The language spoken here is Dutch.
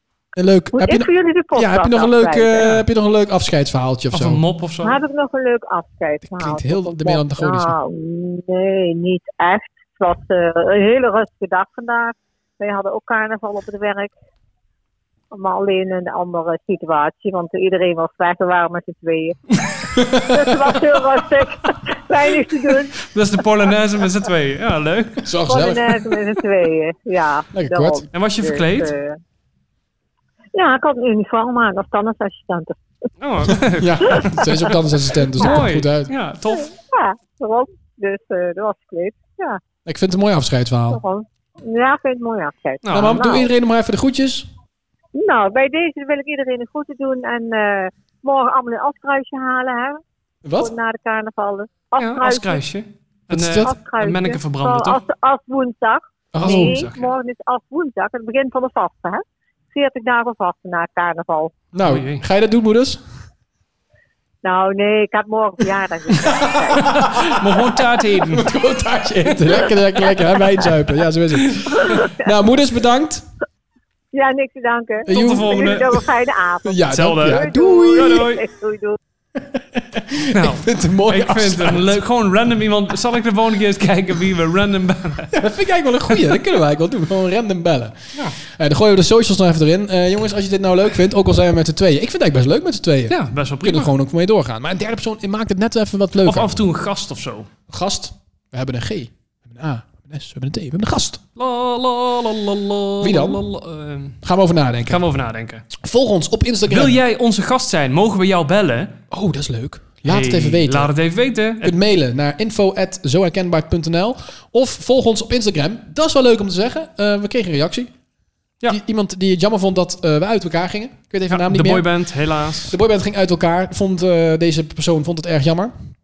Een leuk. Moet ik no- voor jullie de podcast ja, heb je nog een leuk, eh, afsluiten? heb je nog een leuk afscheidsverhaaltje of, Of zo? een mop of zo. Maar heb ik nog een leuk afscheid klinkt gehaald? heel Op- de melancholisch. Nou, nee, niet echt. Het was eh, een hele rustige dag vandaag. Wij hadden ook carnaval op het werk. Maar alleen in een andere situatie, want iedereen was weg. We waren met z'n tweeën. dus het was heel rustig. Weinig te doen. Dat is de Polonaise met z'n tweeën. Ja, leuk. Zo Gewoon gezellig. net met z'n tweeën. Ja, Lekker daarom. kort. En was je Dus, verkleed? eh, ja, ik had een uniform aan, of tandartsassistenten. Oh, Ja, eh, ze is ook dansassistent, dus dat komt mooi. goed uit. Ja, tof. Ja, daarom. Dus eh dat was verkleed. Ja, Ik vind het een mooi afscheidsverhaal. daarom. Ja, ik vind het mooi afscheid. Oh. Nou, Nou, mam, doe nou. iedereen nog maar even de groetjes. Nou, bij deze wil ik iedereen de groeten doen. En eh, morgen allemaal een afkruisje halen, hè? Wat? Oh, Voor nou. na de carnaval. ja, als Afkruisje. kruisje. En, is eh, dat? afkruisje. Menneke verbranden, Vooral toch? Als, als woensdag. Oh, nee, woensdag, ja. morgen is af woensdag. Het begin van de vasten, hè? 40 dagen vasten na het carnaval. Nou, Oei, oei. ga je dat doen, moeders? Nou, nee, ik heb morgen verjaardag. Maar gewoon taart eten. Gewoon taartje eten. Lekker, lekker, lekker. En wijn zuipen. Ja, zo is het. Nou, moeders, bedankt. ja, niks te danken. Tot de volgende. Jullie nog een fijne avond. Ja, Hetzelfde. dank- ja, doei. Doei, doei. doei, doei. Nou, Ik vind het een mooie ik vind het een leuk. Gewoon random iemand. Zal ik de volgende keer eens kijken wie we random bellen? Dat vind ik eigenlijk wel een goeie. Dat kunnen we eigenlijk wel doen. Gewoon random bellen. Ja. Eh, dan gooien we de socials nog even erin. Eh, jongens, als je dit nou leuk vindt, ook al zijn we met z'n tweeën. Ik vind het eigenlijk best leuk met z'n tweeën. We Ja, best wel kunnen prima. er gewoon ook mee doorgaan. Maar een derde persoon maakt het net even wat leuker. Of af en toe een gast of zo. Gast, we hebben een G. We hebben een A. We hebben een S. We hebben een T. We hebben een gast. La, la, la, la, la, Wie dan? la, la, la, eh, Gaan we over nadenken. gaan we over nadenken. Volg ons op Instagram. Wil jij onze gast zijn? Mogen we jou bellen? Oh, dat is leuk. Laat het Hey, even weten. Laat het even weten. Je kunt mailen naar info.zoherkenbaar.nl of volg ons op Instagram. Dat is wel leuk om te zeggen. Eh, we kregen een reactie. Ja. Die- iemand die het jammer vond dat eh, we uit elkaar gingen. Ik weet even de naam niet de meer. boyband, helaas. De boyband ging uit elkaar. Vond, eh, deze persoon vond het erg jammer.